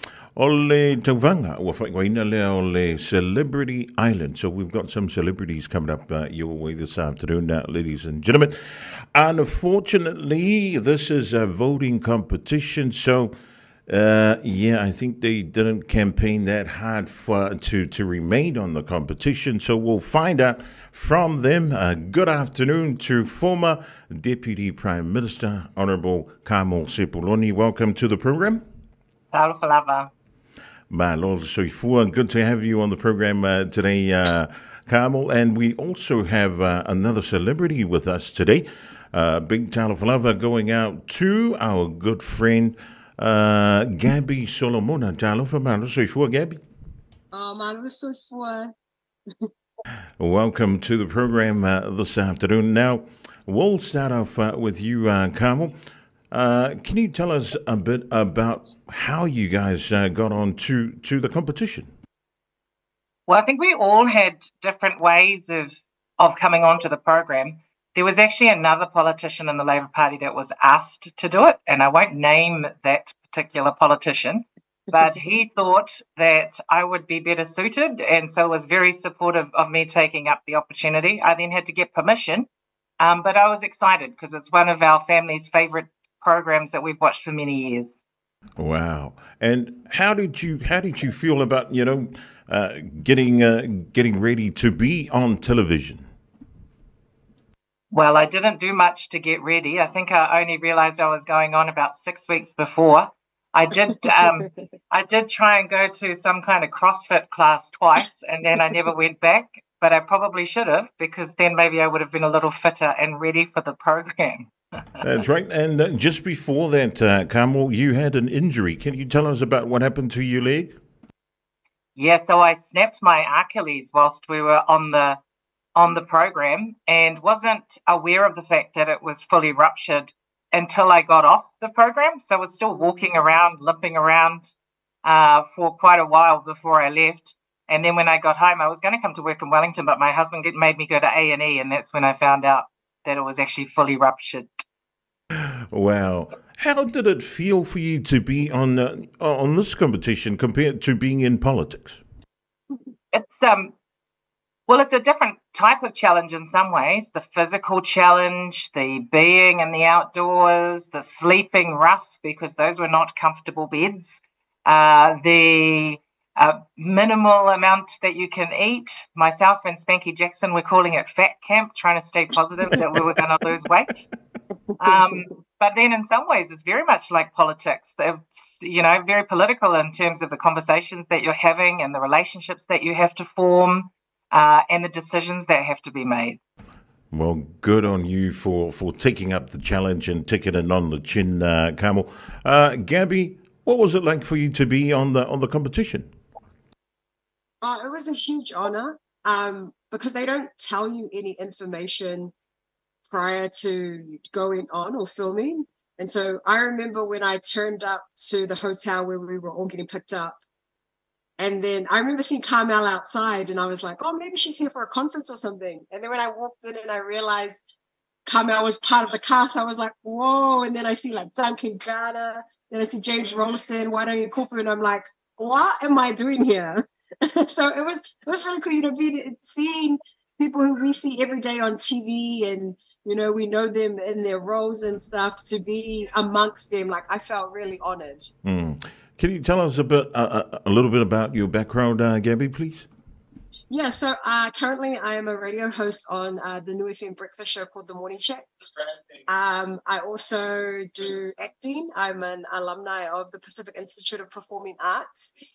O le tauvanga, ua whaingoina lea o le Celebrity Island. So we've got some celebrities coming up uh, your way this afternoon, uh, ladies and gentlemen. Unfortunately, this is a voting competition, so uh, yeah, I think they didn't campaign that hard for to to remain on the competition. So we'll find out from them. Uh, good afternoon to former Deputy Prime Minister Honourable Carmel Sepuloni. Welcome to the program. Talofa Malo Soifua, good to have you on the program uh, today, uh, Carmel. And we also have uh, another celebrity with us today. Uh, big Talofalava going out to our good friend. Uh, Gabby Solomona, talo fa malo soifua, Gabby. Oh, malo soifua. Welcome to the program uh, this afternoon. Now, we'll start off uh, with you, uh, Carmel. Uh, can you tell us a bit about how you guys uh, got on to, to the competition? Well, I think we all had different ways of of coming onto the program. There was actually another politician in the Labour Party that was asked to do it, and I won't name that particular politician, but he thought that I would be better suited, and so was very supportive of me taking up the opportunity. I then had to get permission, um, but I was excited because it's one of our family's favourite programs that we've watched for many years. Wow! And how did you how did you feel about you know uh, getting uh, getting ready to be on television? Well, I didn't do much to get ready. I think I only realized I was going on about six weeks before. I did um, I did try and go to some kind of CrossFit class twice and then I never went back, but I probably should have because then maybe I would have been a little fitter and ready for the program. That's right. And uh, just before that, uh, Carmel, you had an injury. Can you tell us about what happened to your leg? Yeah, so I snapped my Achilles whilst we were on the on the program and wasn't aware of the fact that it was fully ruptured until I got off the program. So I was still walking around, limping around uh, for quite a while before I left. And then when I got home, I was going to come to work in Wellington, but my husband made me go to A and E, and that's when I found out that it was actually fully ruptured. Wow. How did it feel for you to be on uh, on this competition compared to being in politics? It's um well, it's a different type of challenge in some ways the physical challenge, the being in the outdoors, the sleeping rough, because those were not comfortable beds, uh, the uh, minimal amount that you can eat. Myself and Spankie Jackson were calling it fat camp, trying to stay positive that we were going to lose weight. Um, but then, in some ways, it's very much like politics. It's you know very political in terms of the conversations that you're having and the relationships that you have to form uh, and the decisions that have to be made. Well, good on you for, for taking up the challenge and taking it on the chin, uh, Carmel. Uh, Gabby, what was it like for you to be on the on the competition? Uh, it was a huge honor um, because they don't tell you any information prior to going on or filming. And so I remember when I turned up to the hotel where we were all getting picked up, and then I remember seeing Carmel outside, and I was like, oh, maybe she's here for a conference or something. And then when I walked in and I realized Carmel was part of the cast, I was like, whoa. And then I see like Duncan Garner, then I see James Rolleston, Wairangi Koopu? And I'm like, what am I doing here? so it was it was really cool, you know, being seeing people who we see every day on TV and you know we know them in their roles and stuff to be amongst them like i felt really honored mm. Can you tell us a bit, uh, a little bit about your background, uh, Gabby, please? Yeah, so uh, currently I am a radio host on uh, the New FM breakfast show called The Morning Chat. Um, I also do acting. I'm an alumni of the Pacific Institute of Performing Arts.